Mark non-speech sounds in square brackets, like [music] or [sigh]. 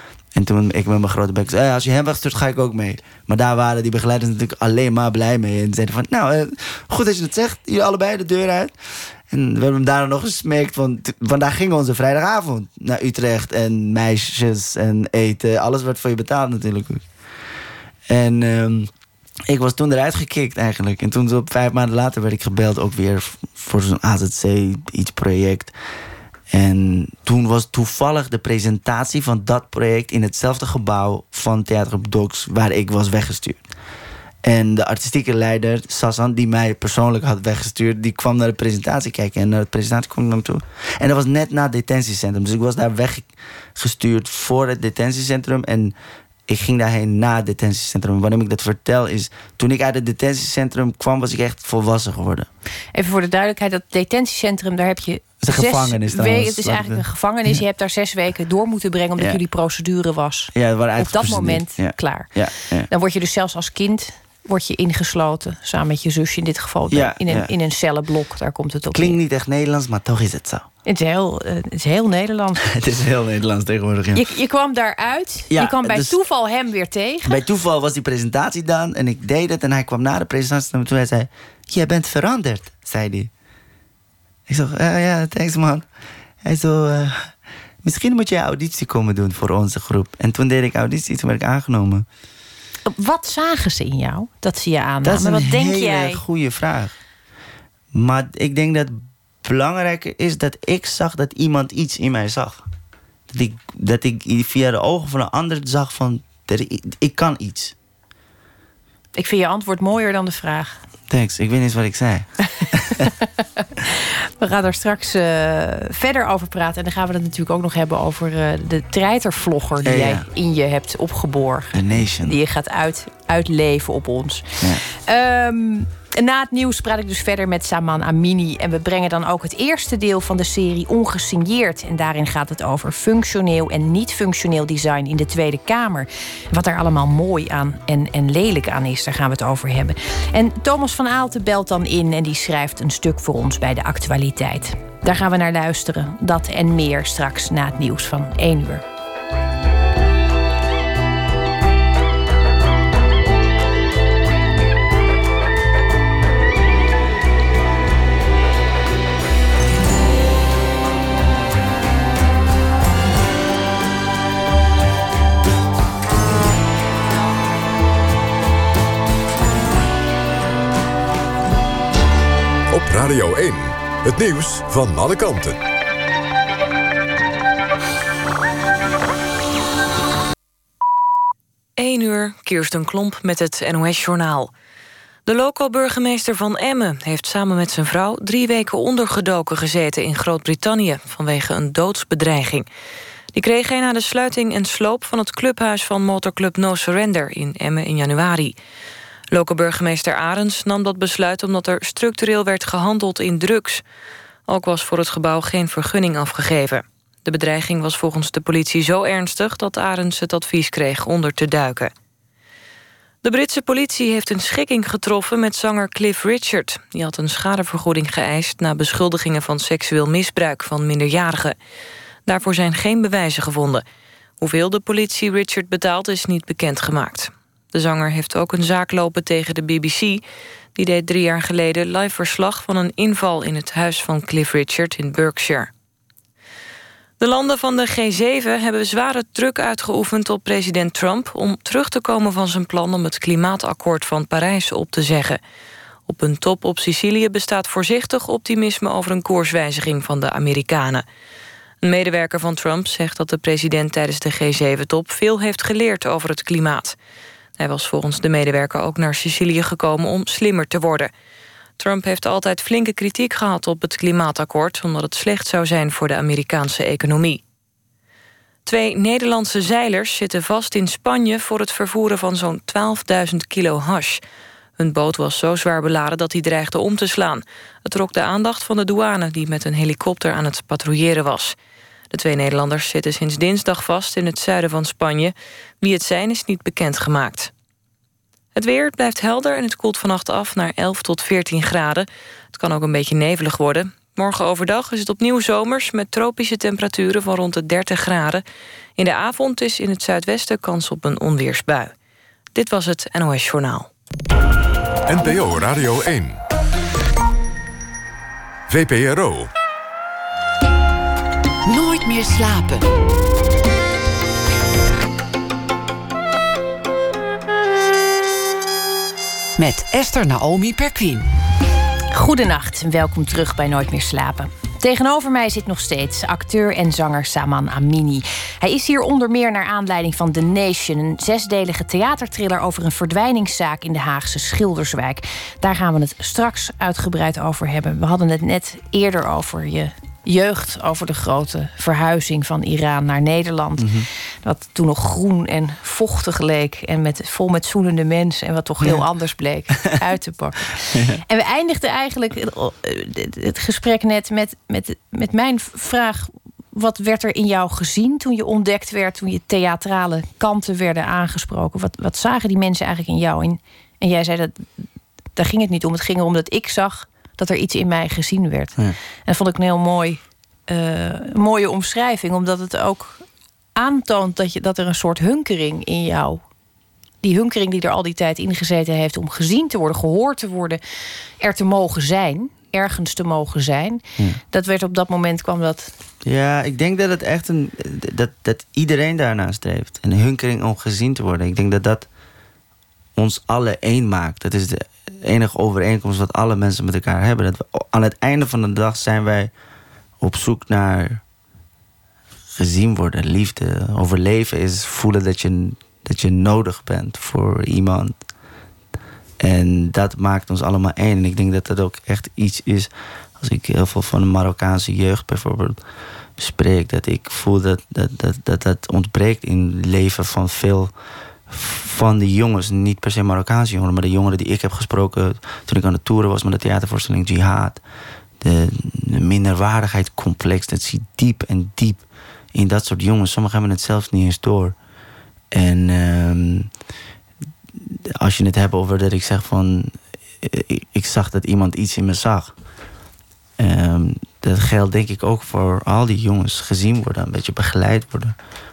En toen ik met mijn grote bek zei, als je hem wegstuurt, ga ik ook mee. Maar daar waren die begeleiders natuurlijk alleen maar blij mee. En zeiden van, nou, eh, goed dat je het zegt. Jullie allebei de deur uit. En we hebben hem daarna nog gesmeekt. Want vandaag gingen onze vrijdagavond naar Utrecht. En meisjes en eten. Alles werd voor je betaald natuurlijk. En um, ik was toen eruit gekikt eigenlijk. En toen zo vijf maanden later werd ik gebeld. Ook weer voor zo'n AZC iets project. En toen was toevallig de presentatie van dat project... in hetzelfde gebouw van Theater op Docs... waar ik was weggestuurd. En de artistieke leider, Sassan, die mij persoonlijk had weggestuurd, die kwam naar de presentatie kijken. En naar de presentatie kwam ik naar toe. En dat was net na het detentiecentrum. Dus ik was daar weggestuurd voor het detentiecentrum. En ik ging daarheen na het detentiecentrum. Waarom ik dat vertel is, toen ik uit het detentiecentrum kwam, was ik echt volwassen geworden. Even voor de duidelijkheid, dat detentiecentrum, daar heb je. Het is een gevangenis. Het is eigenlijk een gevangenis. Je hebt daar zes weken door moeten brengen omdat jullie procedure was. Ja, op dat moment klaar. Dan word je dus zelfs als kind word je ingesloten. Samen met je zusje in dit geval. Ja, in, een, in een cellenblok, daar komt het op. Klinkt niet echt Nederlands, maar toch is het zo. Het is heel, uh, het is heel Nederlands. [laughs] het is heel Nederlands tegenwoordig, ja. Je, je kwam daaruit. Je kwam bij dus toeval hem weer tegen. Bij toeval was die presentatie dan. En ik deed het. En hij kwam na de presentatie naar me toe. Hij zei, jij bent veranderd, zei hij. Ik zeg, ja, ja, thanks man. Hij zo, uh, misschien moet je auditie komen doen voor onze groep. En toen deed ik auditie, toen werd ik aangenomen. Wat zagen ze in jou dat ze je aannamen? Dat is een Wat denk hele jij? goede vraag. Maar ik denk dat het belangrijker is dat ik zag dat iemand iets in mij zag. Dat ik, dat ik via de ogen van een ander zag van, dat ik, ik kan iets. Ik vind je antwoord mooier dan de vraag. Thanks, ik weet niet wat ik zei. [laughs] we gaan daar straks uh, verder over praten. En dan gaan we het natuurlijk ook nog hebben over uh, de treitervlogger... die Ja, ja. jij in je hebt opgeborgen. The Nation. Die je gaat uit, uitleven op ons. Ehm, na het nieuws praat ik dus verder met Saman Amini. En we brengen dan ook het eerste deel van de serie ongesigneerd. En daarin gaat het over functioneel en niet-functioneel design in de Tweede Kamer. Wat daar allemaal mooi aan en, en lelijk aan is, daar gaan we het over hebben. En Thomas van Aalten belt dan in en die schrijft een stuk voor ons bij de actualiteit. Daar gaan we naar luisteren. Dat en meer straks na het nieuws van 1 uur. Radio 1. Het nieuws van alle kanten. Eén uur, Kirsten Klomp met het NOS-journaal. De loco-burgemeester van Emmen heeft samen met zijn vrouw... drie weken ondergedoken gezeten in Groot-Brittannië... vanwege een doodsbedreiging. Die kreeg hij na de sluiting en sloop van het clubhuis... van motorclub No Surrender in Emmen in januari. Loco-burgemeester Arends nam dat besluit... omdat er structureel werd gehandeld in drugs. Ook was voor het gebouw geen vergunning afgegeven. De bedreiging was volgens de politie zo ernstig... dat Arends het advies kreeg onder te duiken. De Britse politie heeft een schikking getroffen met zanger Cliff Richard. Die had een schadevergoeding geëist na beschuldigingen van seksueel misbruik van minderjarigen. Daarvoor zijn geen bewijzen gevonden. Hoeveel de politie Richard betaalt is niet bekendgemaakt. De zanger heeft ook een zaak lopen tegen de BBC. Die deed drie jaar geleden live verslag van een inval in het huis van Cliff Richard in Berkshire. De landen van de G7 hebben zware druk uitgeoefend op president Trump... om terug te komen van zijn plan om het klimaatakkoord van Parijs op te zeggen. Op een top op Sicilië bestaat voorzichtig optimisme... over een koerswijziging van de Amerikanen. Een medewerker van Trump zegt dat de president tijdens de G7-top... veel heeft geleerd over het klimaat. Hij was volgens de medewerker ook naar Sicilië gekomen om slimmer te worden... Trump heeft altijd flinke kritiek gehad op het klimaatakkoord... omdat het slecht zou zijn voor de Amerikaanse economie. Twee Nederlandse zeilers zitten vast in Spanje... voor het vervoeren van zo'n 12.000 kilo hash. Hun boot was zo zwaar beladen dat hij dreigde om te slaan. Het trok de aandacht van de douane... die met een helikopter aan het patrouilleren was. De twee Nederlanders zitten sinds dinsdag vast in het zuiden van Spanje. Wie het zijn is niet bekendgemaakt. Het weer blijft helder en het koelt vannacht af naar 11 tot 14 graden. Het kan ook een beetje nevelig worden. Morgen overdag is het opnieuw zomers met tropische temperaturen van rond de 30 graden. In de avond is in het zuidwesten kans op een onweersbui. Dit was het NOS Journaal. NPO Radio 1. VPRO. Slapen. Met Esther Naomi Perquin. Goedenacht en welkom terug bij Nooit meer slapen. Tegenover mij zit nog steeds acteur en zanger Saman Amini. Hij is hier onder meer naar aanleiding van The Nation, een zesdelige theatertriller over een verdwijningszaak in de Haagse Schilderswijk. Daar gaan we het straks uitgebreid over hebben. We hadden het net eerder over je jeugd over de grote verhuizing van Iran naar Nederland. Mhm. Dat toen nog groen en vochtig leek. En met, vol met zoenende mensen. En wat toch heel anders bleek [laughs] uit te pakken. En we eindigden eigenlijk het, het gesprek net met, met, met mijn vraag. Wat werd er in jou gezien toen je ontdekt werd, toen je theatrale kanten werden aangesproken? Wat, wat zagen die mensen eigenlijk in jou? En, en jij zei dat daar ging het niet om. Het ging erom dat ik zag dat er iets in mij gezien werd. Ja. En dat vond ik een heel mooi, eh, mooie omschrijving, omdat het ook aantoont dat, je, dat er een soort hunkering in jou. Die hunkering die er al die tijd in gezeten heeft om gezien te worden, gehoord te worden, er te mogen zijn, ergens te mogen zijn. Ja. Dat werd op dat moment kwam dat. Ja, ik denk dat het echt een. dat, dat iedereen daarna streeft. Een hunkering om gezien te worden. Ik denk dat dat ons alle één maakt. Dat is de enige overeenkomst wat alle mensen met elkaar hebben. Dat we, aan het einde van de dag zijn wij op zoek naar gezien worden, liefde. Overleven is voelen dat je, dat je nodig bent voor iemand. En dat maakt ons allemaal één. En ik denk dat dat ook echt iets is. Als ik heel veel van de Marokkaanse jeugd bijvoorbeeld spreek, dat ik voel dat dat, dat, dat, dat ontbreekt in het leven van veel van die jongens. Niet per se Marokkaanse jongeren, maar de jongeren die ik heb gesproken toen ik aan het toeren was met de theatervoorstelling Jihad. De, de minderwaardigheidscomplex, dat zit diep en diep in dat soort jongens. Sommigen hebben het zelfs niet eens door. En ehm, als je het hebt over dat ik zeg van... Ik, ik zag dat iemand iets in me zag. Ehm, dat geldt denk ik ook voor al die jongens. Gezien worden, een beetje begeleid worden.